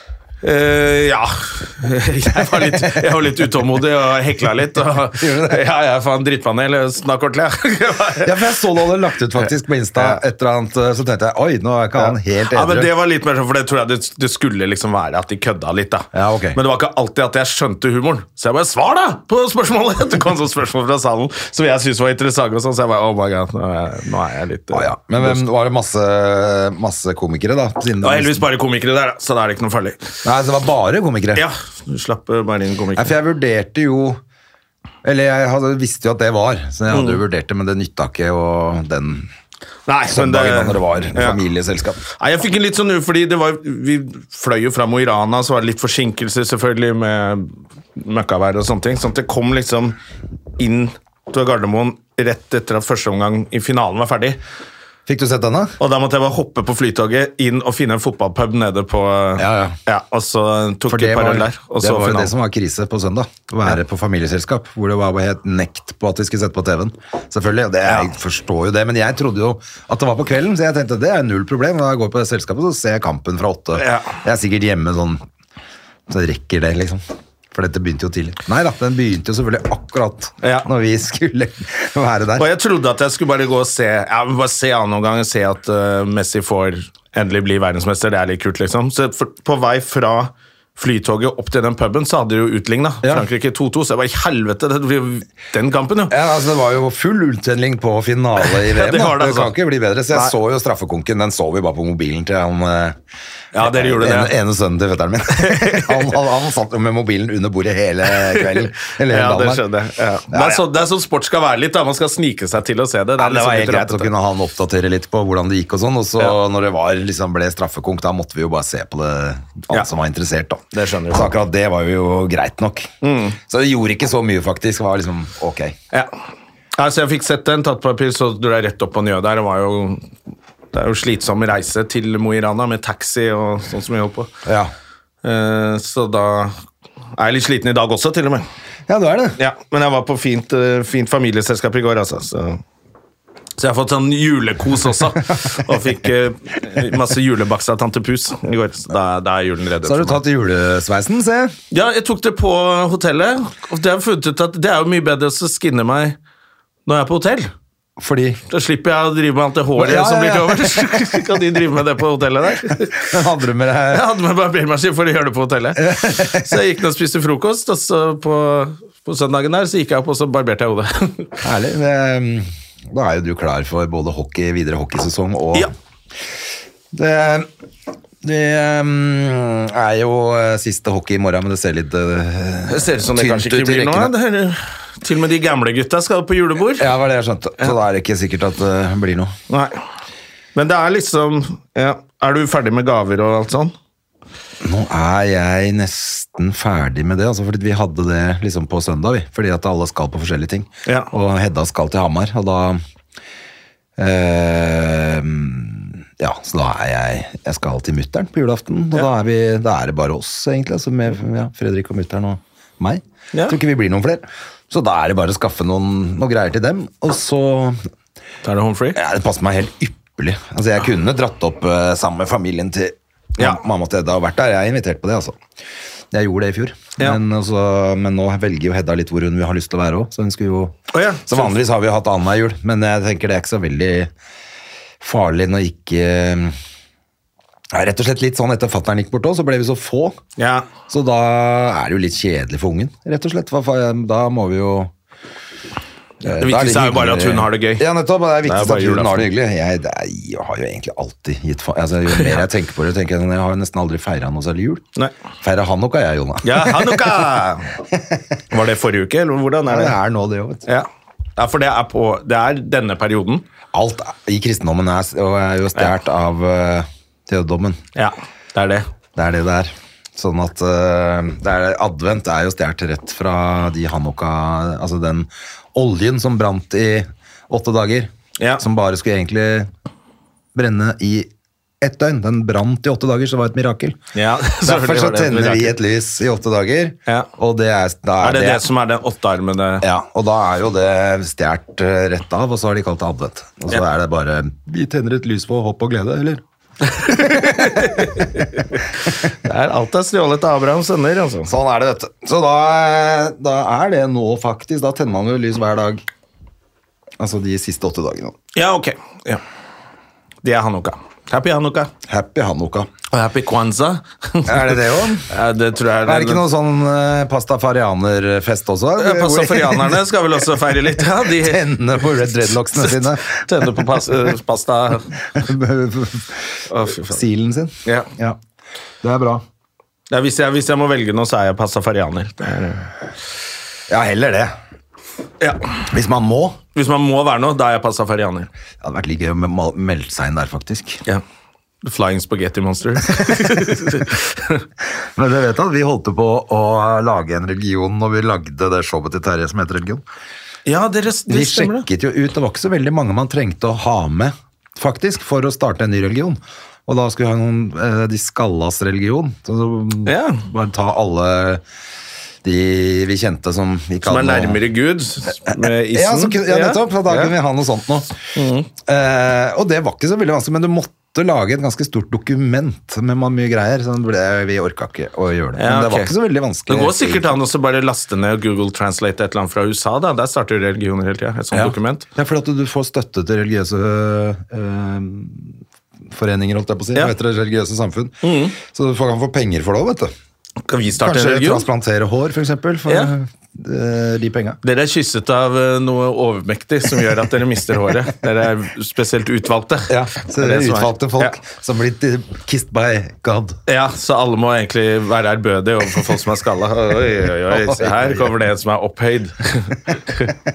Eh, ja. Jeg var litt, jeg var litt utålmodig og hekla litt. Og, Gjorde du det? ja, jeg faen drittpanel. Snakk ordentlig. ja. Ja, for jeg så du hadde lagt ut faktisk på Insta Ja. et eller annet, eh, så tenkte jeg, oi, nå er ikke han helt Ja, men edru. det var litt mer sånn, for det tror jeg det, det skulle liksom være at de kødda litt, da. Ja, ok. Men det var ikke alltid at jeg skjønte humoren. Så jeg bare svar, da! På spørsmålet! Det kom sånn spørsmål fra salen som jeg syntes var interessante, og sånn, så jeg bare oh my god, nå er jeg, nå er jeg litt eh." Å, ja. Men hvem, var det masse, masse komikere da? Siden Det var heldigvis bare komikere der, da, så da er det ikke noe farlig. Nei, så det var bare komikere. Ja, du slapp eh, bare inn Nei, for komikere. jeg vurderte jo, Mm. eller jeg hadde, visste jo at det var, så jeg hadde jo vurdert det, men det nytta ikke, og den... Nei, men det, Søndagen når det var Ja. familieselskap. Nei, jeg fikk en litt sånn u, fordi det var, vi fløy jo fra Mo i Rana, så var det litt forsinkelser selvfølgelig med møkkavær og sånne ting. Sånn at det kom liksom inn til Gardermoen rett etter at første omgang i finalen var ferdig. Fikk du sett denne? Og da måtte jeg bare hoppe på flytoget inn og finne en fotballpub nede på Ja, ja. Og så tok For det vi et par var, øl der, og det, så var jo det som finalen. var krise på søndag. Å være på familieselskap, hvor det var bare helt nekt på at vi skulle sette på TV-en. Selvfølgelig, og det, Jeg forstår jo det, men jeg trodde jo at det var på kvelden, så jeg tenkte det er null problem. Når jeg går på det selskapet, så ser jeg kampen fra åtte. Ja. Jeg er sikkert hjemme sånn Så rekker det, liksom. For dette begynte jo tidlig. Nei da, den begynte jo selvfølgelig akkurat Ja. når vi skulle være der. Og jeg trodde at jeg skulle bare gå og se ja, men bare se annen omgang og se at eh, Messi får endelig bli verdensmester. Det er litt kult, liksom. Så for, på vei fra flytoget opp til den puben, så hadde de jo utligna. Ja. Frankrike 2-2, så jeg bare helvete, det blir jo den kampen, jo. Ja, altså Det var jo full uttending på finale i VM. det var da. det, det kan altså. ikke bli bedre. Så jeg Nei. så jo straffekonken. Den så vi bare på mobilen til han eh, Ja, dere gjorde den det. ene sønnen til fetteren min. han, han, han satt jo med mobilen under bordet hele kvelden. Eller hele Ja, det dagen. skjønner jeg. Ja. Det, er sånn, det er sånn sport skal være litt. da Man skal snike seg til å se det. Det, er Ja, det liksom var litt helt greit å rart, kunne han oppdatere litt på hvordan det gikk og sånn. Og så Ja. når det var, liksom ble straffekonk, da måtte vi jo bare se på det, alle Ja. som var interessert, da. Det skjønner jeg. Mm. Så akkurat det var jo greit nok. Så det gjorde ikke så mye, faktisk. Det var liksom ok. Ja. Altså, jeg fikk sett den, tatt papir, så du er rett opp og ned der. Det var jo... Det er jo slitsom reise til Mo i Rana med taxi og sånn som vi holdt på. Ja. Eh, Så da er jeg litt sliten i dag også, til og med. ja, du er det. Ja, men jeg var på fint, eh, fint familieselskap i går, altså. Så. så jeg har fått sånn julekos også. Og fikk eh, masse julebakst av tante Pus i går. Så da, da er julen reddet. Så har du for meg. tatt julesveisen, se. Ja, jeg tok det på hotellet. Og det har jeg funnet ut at det er jo mye bedre å skinne meg når jeg er på hotell. Fordi Da slipper jeg å drive med alt det håret Ja, som blir ja, ja. til over. Så kan de drive med det på hotellet der. Hadde du med deg Jeg hadde med barbermaskin for å gjøre det på hotellet. Så jeg gikk ned og spiste frokost, og så på, på søndagen der så gikk jeg opp og så barberte jeg hodet. Herlig. Det, da er jo du klar for både hockey, videre hockeysesong og Ja. Det, det um, er jo eh, siste hockey i morgen, men det ser litt eh, Det ser ut som det tynt kanskje ut i ikke blir noe. rekkene. Det er, til og med de gamle gutta skal på julebord. Ja, det var det jeg skjønte. Så da er det ikke sikkert at det blir noe. Nei. Men det er liksom ja. Er du ferdig med gaver og alt sånn? Nå er jeg nesten ferdig med det, altså fordi vi hadde det liksom på søndag, vi. Fordi at alle skal på forskjellige ting. Ja. Og Hedda skal til Hamar, og da eh, Ja, så da er jeg Jeg skal til mutter'n på julaften, og da, er vi, da er det bare oss, egentlig. Altså med ja, Fredrik og mutter'n og meg. Ja. Tror ikke vi blir noen flere. Så da er det bare å skaffe noen, noen greier til dem, og så Da er det home free. ja, det passer meg helt ypperlig. Altså, jeg kunne dratt opp eh, sammen med familien til Ja. mamma til Hedda og vært der. Jeg er invitert på det, altså. Jeg gjorde det i fjor, Ja. men, altså, men nå velger jo Hedda litt hvor hun vil ha lyst til å være òg. Så hun skulle jo Å ja. Så vanligvis har vi jo hatt annenhver jul, men jeg tenker det er ikke så veldig farlig når ikke ja, Rett og slett litt sånn etter fatter'n gikk bort òg, så ble vi så få. Ja. Så da er det jo litt kjedelig for ungen, rett og slett. Hva fa- Da må vi jo Eh, Det viktigste er jo bare at hun har det gøy. Ja, nettopp. Det er viktigst bare at hun har det julaften. hyggelig. Jeg, det er, jeg har jo egentlig alltid gitt faen. Altså, jo mer jeg tenker på det, tenker jeg sånn, jeg har jo nesten aldri feira noe særlig jul. Nei. Feira hanukka, jeg, Jonna. Ja, Hanukka! Var det forrige uke, eller hvordan Ja, er det det? er nå det òg, vet du. Ja, ja for det er, på, det er denne perioden. Alt i kristendommen er, og er jo stjålet av uh, teodommen. Ja, det er det. Det er det det er. Sånn at eh, det er, Advent er jo stjålet rett fra de hanukka Altså den oljen som brant i åtte dager. Ja. Som bare skulle egentlig brenne i ett døgn. Den brant i åtte dager, så det var et mirakel. Ja, Derfor selvfølgelig så var det et tenner vi mirakel. et lys i åtte dager, Ja. og det er, da Er det det som er den åttearmede ja, og da er jo det stjålet eh, rett av, og så har de kalt det advent. Og så Ja. er det bare Vi tenner et lys for håp og glede, eller? Det er alt er stjålet av Abrahams sønner, altså. Sånn er det, vet du. Så da, da er det nå, faktisk. Da tenner man jo lys hver dag. Altså de siste åtte dagene. Ja, ok. Ja. Det er hanukka. Happy hanukka. Happy hanukka. Og happy kwanza. Er det det òg? ja, det tror jeg Er det ikke noe sånn eh, pasta farianer-fest også? Ja, Pastafarianerne skal vel også feire litt, ja. De Tenne på red dreadlocksene sine. tenner på pas eh, pasta Å, fy faen. Silen sin. Ja. Ja. Det er bra. Ja, hvis, jeg, hvis jeg må velge noe, så er jeg pastafarianer. Det er- Ja, heller det. Ja. Hvis man må. Hvis man må være noe, da er jeg pastafarianer. Det hadde vært like gøy å mel- melde seg inn der, faktisk. Ja. The Flying Spaghetti Monster. Men dere vet at vi holdt på å lage en religion når vi lagde det showet til Terje som heter Religion. ja, dere, Vi det stemmer det. sjekket jo ut, det var ikke så veldig mange man trengte å ha med, faktisk, for å starte en ny religion. Og da skulle vi ha noen, eh, de skallas religion. Så, så Ja. Bare ta alle de vi kjente som ikke Som er hadde noe- nærmere Gud, s- med isen. Ja, så, kunne- ja, nettopp. så Da Ja. Mm. kunne vi ha noe sånt nå. Eh, og det var ikke så veldig vanskelig, men du måtte lage et ganske stort dokument med ma- mye greier. Så det ble, vi orka ikke å gjøre det. Ja, Men det var ok. ikke så veldig vanskelig. Det går sikkert an å så bare laste ned og Google Translate et eller annet fra USA. da. Der starter jo religioner hele tida. Et sånt Ja. dokument. Ja, for at du får støtte til religiøse eh, foreninger, holdt jeg på å si. Ja. Mm. Hva heter det? Religiøse samfunn. Så du får- kan få penger for det òg, vet du. Kan vi starte en Kanskje religion? transplantere hår, for eksempel, for Ja. eh, de penga. Dere er kysset av eh, noe overmektig som gjør at dere mister håret. Dere er spesielt utvalgte. Ja, så Det er det som er. utvalgte folk som blir eh, kissed by God. Ja. ja, så alle må egentlig være ærbødige overfor folk som er skalla. Oi, oi, oi, se her kommer det en som er opphøyd.